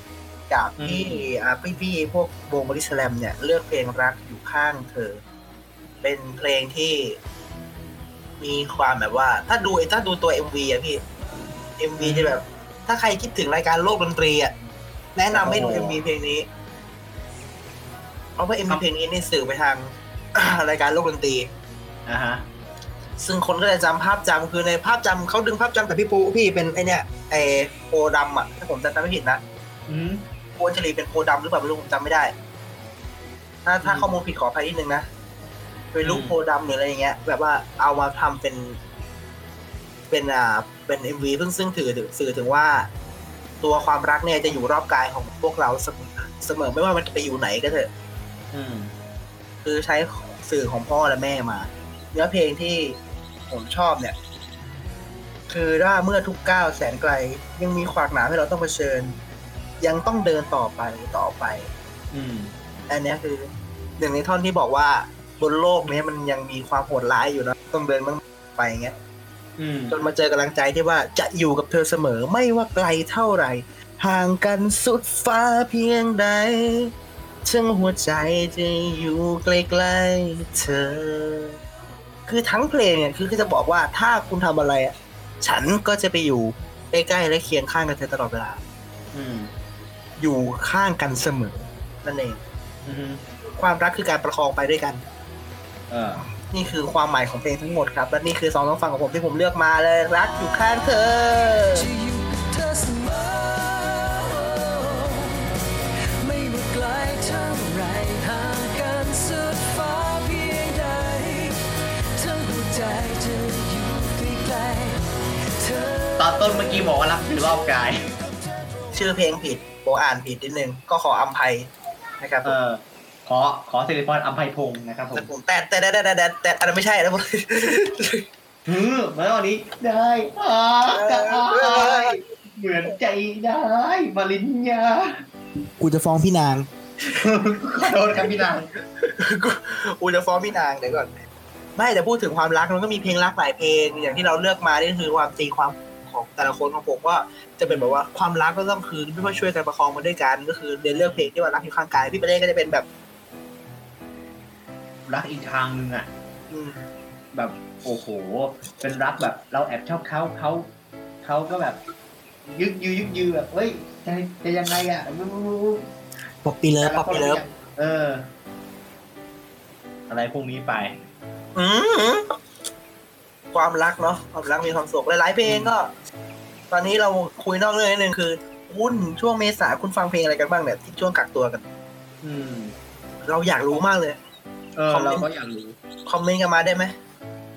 กับพี่ อืม อ่าพี่พี่พวกวงบริสแลมเนี่ย เลือกเพลงรักอยู่ข้างเธอ เป็นเพลงที่ มีความแบบว่า ถ้าดูถ้าดูตัว MV อะพี่ MV จะแบบ ถ้าใครคิดถึงรายการโลกดนตรีอะแนะนำให้ดู โอ้โห MV เพลงนี้ เพราะว่า MV เพลงนี้เนี่ยสื่อไปทาง รายการโลกดนตรี อ่าฮะ ซึ่งคนก็จะจำภาพจำคือในภาพจำเขาดึงภาพจำจากพี่ปูพี่เป็นไอเนี่ยไอโพดำอ่ะถ้าผมจำไม่ผิดนะ อืม โพชลีเป็นโพดำหรือเปล่าไม่รู้ผมจำไม่ได้ ถ้าถ้าข้อมูลผิดขออภัยนิดนึงนะเป็นลูก อืม โพดำหรืออะไรอย่างเงี้ย แบบว่าเอามาทำเป็น เป็นอ่าเป็นเอ็มวีเพิ่งซึ่งถือถึงสื่อถึงว่า ตัวความรักเนี่ยจะอยู่รอบกายของพวกเราเสมอเสมอไม่ว่ามันจะไปอยู่ไหนก็เถอะ อืม คือใช้สื่อของพ่อและแม่มา เนื้อเพลงที่ผมชอบเนี่ย คือว่าเมื่อทุกก้าวแสนไกล ยังมีขวากหนามให้เราต้องเผชิญ ยังต้องเดินต่อไปต่อไป อืม อันเนี้ยคือหนึ่งในท่อนที่บอกว่าบนโลกเนี้ยมันยังมีความโหดร้ายอยู่นะต้องเดินมันไปอย่างเงี้ย อืม จนมาเจอกำลังใจที่ว่าจะอยู่กับเธอเสมอไม่ว่าไกลเท่าไหร่ ห่างกันสุดฟ้าเพียงใดซึ่งหัวใจจะอยู่ใกล้ๆเธอ คือทั้งเพลงเนี่ยคือจะบอกว่าถ้าคุณทำอะไรอะฉันก็จะไปอยู่ใกล้ๆและเคียงข้างกับเธอตลอดเวลา อืม อยู่ข้างกันเสมอนั่นเอง อืม ความรักคือการประคองไปด้วยกัน เออ นี่คือความหมายของเพลงทั้งหมดครับ และนี่คือสองต้องฟังของผมที่ผมเลือกมาเลย รักอยู่ข้างเธอ จะอยู่กับเธอเสมอ ไม่ว่าไกลเท่าไรห่างกันสุดฟ้าเพียงใดทั้งหัวใจจะอยู่ใกล้ๆเธอ ตอนต้นเมื่อกี้บอกว่ารักหรือรอบกาย ชื่อเพลงผิดโบอ่านผิดนิดนึง ก็ขออภัยนะครับ เออขอขอสิริพรอัมภัยพงศ์นะครับผ แต่ ม ผมแต่แต่แต่แต่แต่แต่อันนั้นไม่ใช่ แล้วผม หือมาตอนนี้ได้อาได้ เหมือนใจได้มาลินยา กูจะฟ้องพี่นาง ขอโทษครับพี่นาง กูจะฟ้องพี่นางเดี๋ยวก่อน ไม่แต่พูดถึงความรักมันก็มีเพลงรักหลายเพลง อย่างที่เราเลือกมานี่คือความตีความของแต่ละคนของผมว่าจะเป็นแบบว่าความรักก็ต้องคือไม่ว่าช่วยกันประคองมันด้วยกัน ก็คือเรียนเลือกเพลงที่ว่ารักอยู่ข้างกายพี่ประเดชก็จะเป็นแบบ รักอีกทางหนึงอ่ะ อืม แบบโอ้โห เป็นรักแบบเราแอบชอบเขาเขาเขาก็แบบ ยึกยือยึกยือแบบเฮ้ยจะจะยังไงอ่ะวู้วู้วู้วู้ ป๊อปปี้เลิฟป๊อปปี้เลิฟ เออ อะไรพวกนี้ไป อืมความรักเนาะความรักมีความสุขหลายๆเพลงก็ ตอนนี้เราคุยนอกเรื่องนิดนึงคือคุณช่วงเมษาคุณฟังเพลงอะไรกันบ้างเนี่ยที่ช่วงกักตัวกัน อืม เราอยากรู้มากเลย เออ เราก็อยากรู้ คอมเมนต์กันมาได้ไหม